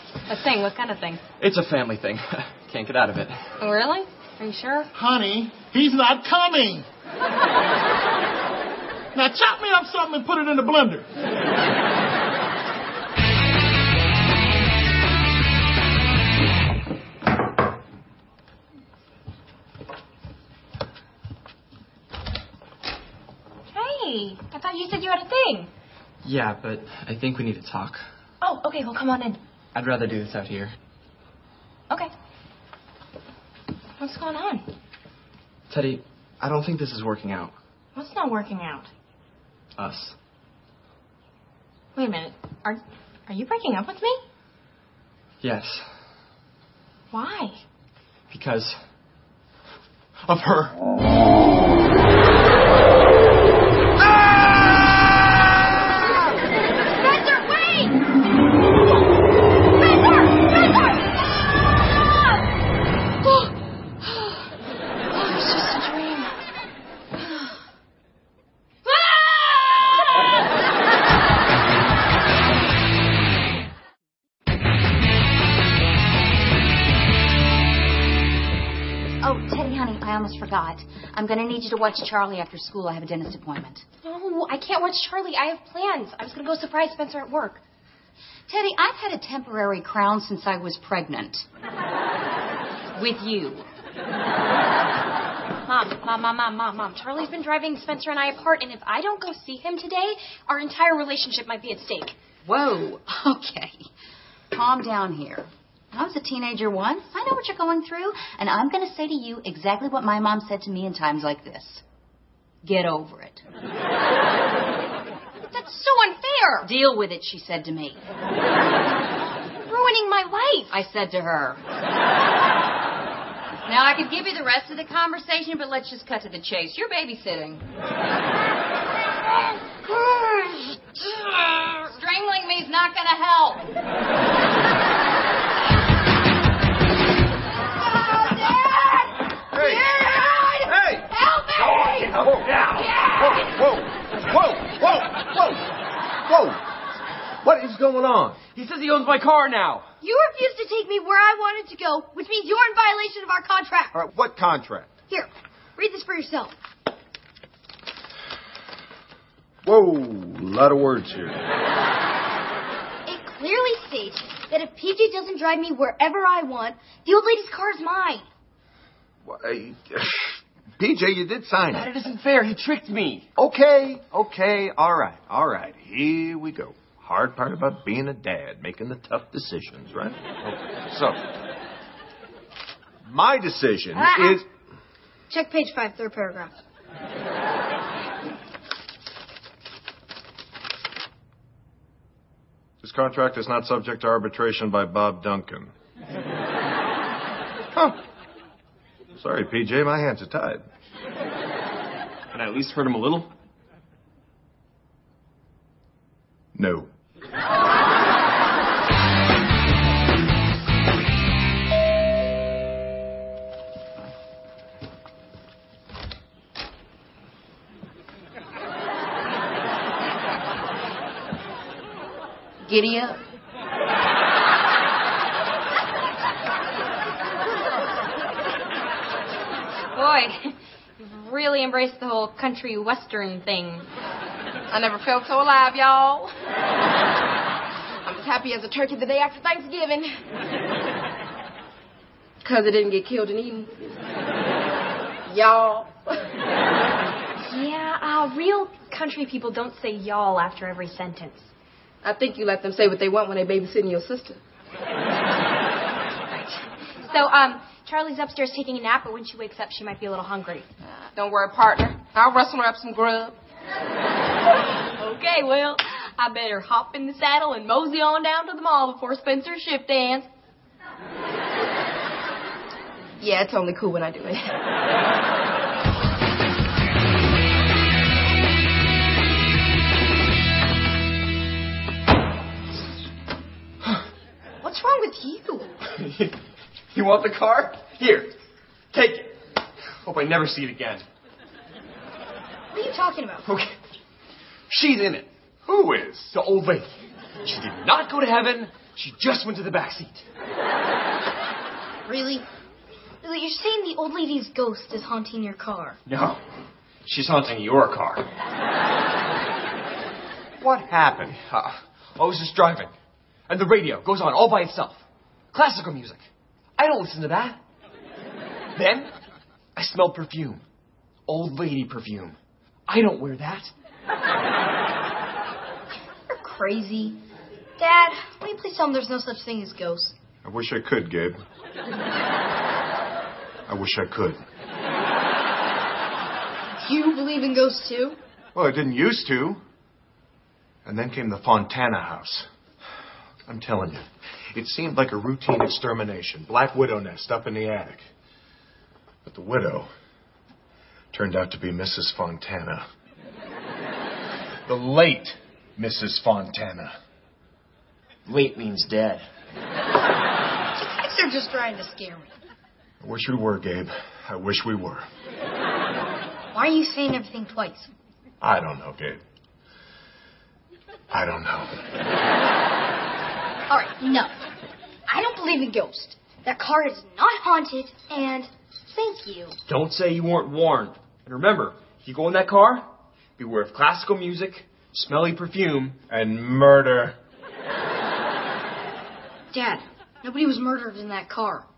A thing, what kind of thing? Oh, It's a family thing. Can't get out of it. Really? Are you sure? Honey, he's not coming. now chop me up something and put it in the blender. Hey, I thought you said you had a thing. Yeah, but I think we need to talk. Oh, okay, well, come on in. I'd rather do this out here. Okay. What's going on? Teddy, I don't think this is working out. What's not working out? Us. Wait a minute. Are are you breaking up with me? Yes, Why? because of her. Spencer, wait! Spencer! Spencer! Oh, Teddy, honey, I almost forgot. I'm gonna need you to watch Charlie after school. I have a dentist appointment. No, I can't watch Charlie. I have plans. I was gonna go surprise Spencer at work. Teddy, I've had a temporary crown since I was pregnant. With you. Mom, mom, mom, mom, mom, mom. Charlie's been driving Spencer and I apart, and if I don't go see him today, our entire relationship might be at stake. Whoa, okay. Calm down here. I was a teenager once. I know what you're going through, and I'm going to say to you exactly what my mom said to me in times like this Get over it. That's so unfair. Deal with it, she said to me. Ruining my life. I said to her. Now, I could give you the rest of the conversation, but let's just cut to the chase. You're babysitting. Strangling me's not going to help. Hey! Oh, Hey! Help me! Whoa, now! Whoa, whoa, whoa, whoa, whoa, whoa! What is going on? He says he owns my car now. You refused to take me where I wanted to go, which means you're in violation of our contract. All right, what contract? Here, read this for yourself. Whoa, lot of words here. It clearly states that if PJ doesn't drive me wherever I want, the old lady's car is mine. Why, PJ, uh, you did sign That it. isn't fair. He tricked me. Okay, okay, all right, all right. Here we go. Hard part about being a dad, making the tough decisions, right? Okay, so, my decision Uh-uh. is. Check page five, third paragraph. This contract is not subject to arbitration by Bob Duncan. Huh. Sorry, PJ, my hands are tied. Can I at least hurt him a little? No. Giddy up. Boy, you've really embraced the whole country western thing. I never felt so alive, y'all. I'm as happy as a turkey the day after Thanksgiving. Because it didn't get killed and eaten. Y'all. Yeah, uh, real country people don't say y'all after every sentence. I think you let them say what they want when they babysitting your sister. So, um, Charlie's upstairs taking a nap, but when she wakes up, she might be a little hungry. Don't worry, partner. I'll rustle her up some grub. Okay, well, I better hop in the saddle and mosey on down to the mall before Spencer's shift ends. Yeah, it's only cool when I do it. What's wrong with you? you want the car? Here, take it. Hope I never see it again. What are you talking about? Okay. She's in it. Who is? The old lady. She did not go to heaven. She just went to the back seat. Really? Really, You're saying the old lady's ghost is haunting your car. No. She's haunting your car. What happened? Uh, I was just driving. And the radio goes on all by itself. Classical music. I don't listen to that. Then, I smelled perfume. Old lady perfume. I don't wear that. You're crazy. Dad, will you please tell him there's no such thing as ghosts? I wish I could, Gabe. I wish I could. You believe in ghosts too? Well, I didn't used to. And then came the Fontana house. I'm telling you, it seemed like a routine extermination. Black widow nest up in the attic. But the widow turned out to be Mrs. Fontana. The late Mrs. Fontana. Late means dead. I think they're just trying to scare me. I wish we were, Gabe. I wish we were. Why are you saying everything twice? I don't know, Gabe. I don't know. All right, no. I don't believe in ghosts. That car is not haunted, and thank you. Don't say you weren't warned. And remember, if you go in that car, beware of classical music, smelly perfume. And murder. Dad, nobody was murdered in that car.